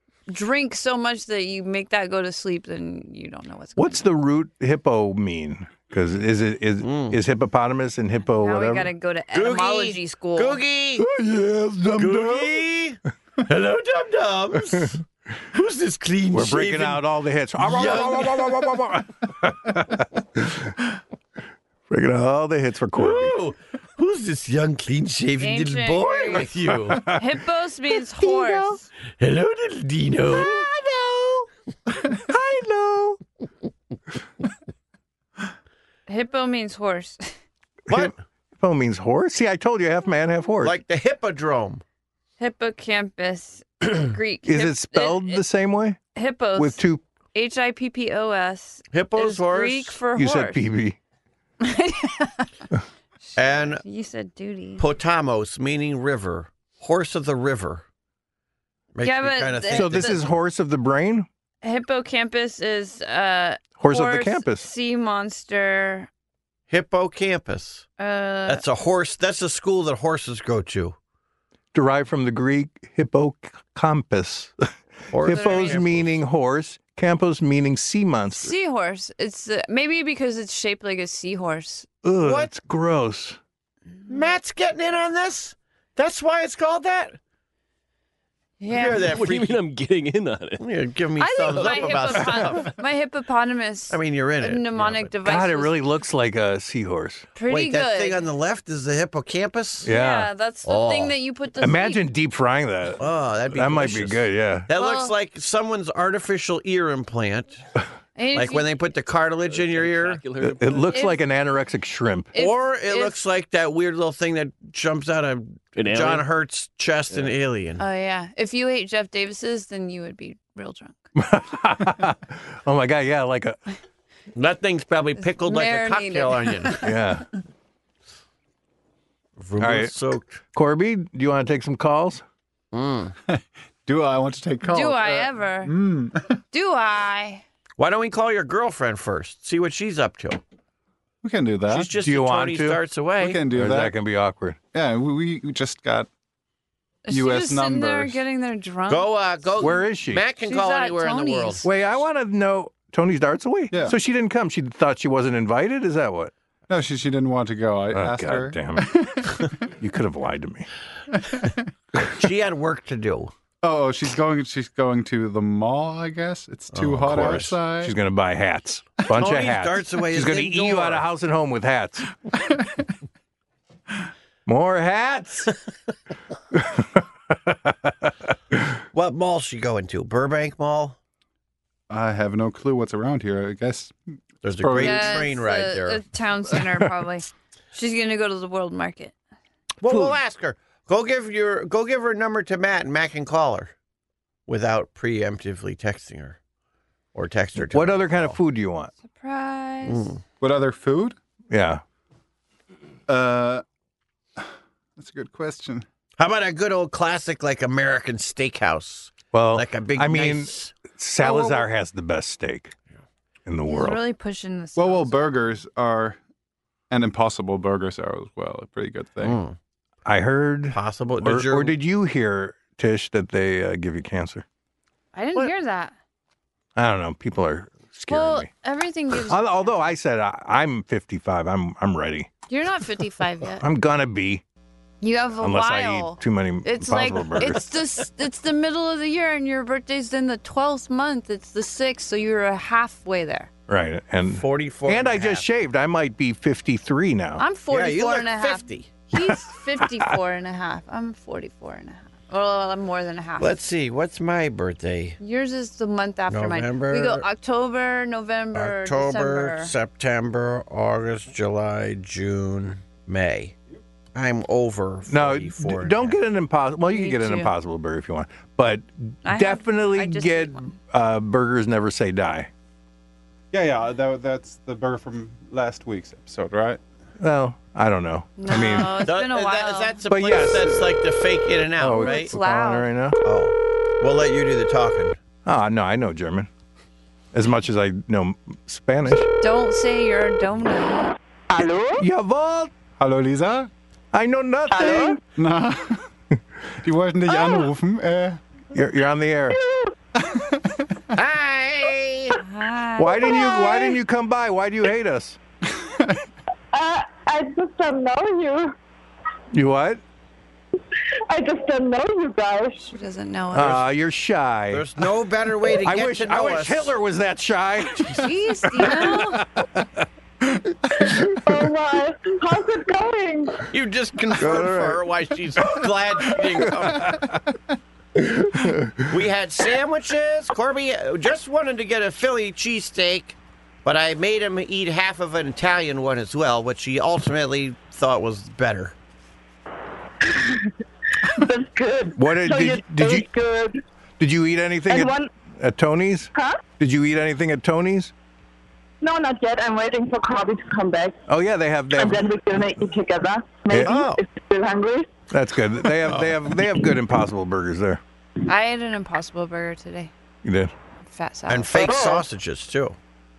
drink so much that you make that go to sleep, then you don't know what's going What's the root hippo mean? Because is it is Mm. is hippopotamus and hippo on. Now whatever? we gotta go to etymology school. Googie. Oh, yes, dum dum. Googie. Hello, dum dums. Who's this clean? We're breaking shaven- out all the hits. breaking out all the hits for Corby. Ooh, who's this young, clean-shaven little Ancient boy Greek. with you? Hippos means horse. Hello, little Dino. I know. Hippo means horse. What? Hippo means horse. See, I told you, half man, half horse. Like the hippodrome. Hippocampus, Greek. is Hip- it spelled it- the same way hippos with two? H I P P O S Hippos, is horse, Greek for You horse. said PB. and You said duty. potamos, meaning river. Horse of the river. Makes Yeah, me but kinda the- think So this that- is horse of the brain, Hippocampus is uh horse, of the campus. sea monster, Hippocampus. Uh, That's a horse. That's a school that horses go to. Derived from the Greek hippocampus. Horse. Hippos meaning horse, campus meaning sea monster. seahorse. It's uh, maybe because it's shaped like a seahorse. Ugh, What? that's gross. Matt's getting in on this. That's why it's called that. Yeah. Hear that What do you freaky- mean I'm getting in on it? You're giving me I think thumbs my, up about stuff. hippopot- my hippopotamus I mean, you're in it. you know, mnemonic but- device God, it was really looks like a seahorse. pretty Wait, good. that thing on the left is the hippocampus. Yeah. that's the Oh. thing that you put to Imagine deep frying that. Oh, that'd be that might be delicious. good, yeah. That Well- looks like someone's artificial ear implant, sleep. like when they put the cartilage in your ear, Ocular- It, it looks If- like an anorexic shrimp. If- or it if- looks like that weird little thing that jumps out of An alien? John Hurt's chest in Alien. Oh yeah. If you ate Jeff Davis's, then you would be real drunk. oh my god, yeah, like a that thing's probably pickled like a marinated. cocktail onion, yeah. vermouth soaked. Corby, do you want to take some calls? Do I want to take calls? Do I ever? Do I? Why don't we call your girlfriend first? See what she's up to. We can do that. She's just do you a want Tony to? starts we away. can do or is that that. gonna be awkward? Yeah, we, we just got. She US was sitting there numbers. getting there drunk. Go, uh, go. Where is she? Matt can She's call at anywhere in the world. Tony's. Wait, I want to know. Tony's darts away. Yeah. So she didn't come. She thought she wasn't invited. Is that what? No, she she didn't want to go. I Oh, asked God her. damn it! you could have lied to me. She had work to do. Oh, she's going. She's going to the mall. I guess it's too Oh, Of hot course. outside. She's gonna buy hats. Bunch of Tony's hats. darts away She's is gonna eat you indoor. out of house and home with hats. More hats. What mall's she going to? Burbank Mall. I have no clue what's around here. I guess There's a Probably- great Yeah, train it's ride the- there. The town center probably. She's gonna go to the world market. Well, we'll ask her. Go give your go give her number to Matt, and Matt can call her without preemptively texting her or text her. To what other kind of food do you want? Surprise. what other food? Yeah. Uh, that's a good question. How about a good old classic like American steakhouse, Well, like a big. Oh, I mean, nice- Salazar has the best steak in the He's world. really pushing this. Well, well, burgers are, and impossible burgers are as well a pretty good thing. Hmm. Mm. I heard, possible. or, your- or did you hear, Tish, that they uh, give you cancer? I didn't hear that. I don't know. People are scaring Well, me. everything gives. Al- Although I said I, I'm 55, I'm I'm ready. You're not 55 yet. I'm gonna be You have a unless I while. eat too many It's like impossible burgers. it's just it's the middle of the year and your birthday's in the twelfth month. It's the sixth, so you're halfway there. right, and 44 and I just shaved. I might be 53 now. I'm yeah, 44 you look and a half. 50. He's 54 and a half. I'm 44 and a half. Well, I'm more than a half. Let's see. What's my birthday? Yours is the month after mine. We go November- October, November, October, December. September, August, July, June, May. I'm over. No, 44 d- and don't a get an impossible. Well, you Me can get an too. impossible burger if you want, but I have- definitely I just get ate one. uh, burgers. Never say die. Yeah, yeah. That, that's the burger from last week's episode, right? Well, I don't know. No, I mean, Oh, it's That- been a that- while. that's a But place yes. that's like the fake in and out, oh, right? we're calling it loud. right now. Oh, we'll let you do the talking. Oh, no, I know German as much as I know Spanish. Don't say you're a donut. Jawohl, Hallo Lisa. I know nothing. Na, die wollten dich anrufen. Äh, You're, you're on the air. Why didn't you? Why didn't you come by? Why do you hate us? I, I just don't know you. You what? I just don't know you guys. She doesn't know it. Uh, you're shy. There's no better way to I get wish. to know I wish us. Hitler was that shy. Jeez, you know? Oh my, how's it going? You just confirmed for her why she's glad she didn't come. we had sandwiches. Corby uh, just wanted to get a Philly cheesesteak, but I made him eat half of an Italian one as well, which he ultimately thought was better. That's good. What did- so did you you- did you- ate good? Did you eat anything And at, one- at Tony's? Huh? Did you eat anything at Tony's? No, not yet. I'm waiting for Corby to come back, Oh yeah, they have. They and have then we're gonna eat together. Maybe Oh. if you're still hungry. that's good. They have. They have. They have good Impossible burgers there. I ate an Impossible Burger today. You did. Oh. Fat salad. And fake sausages, too.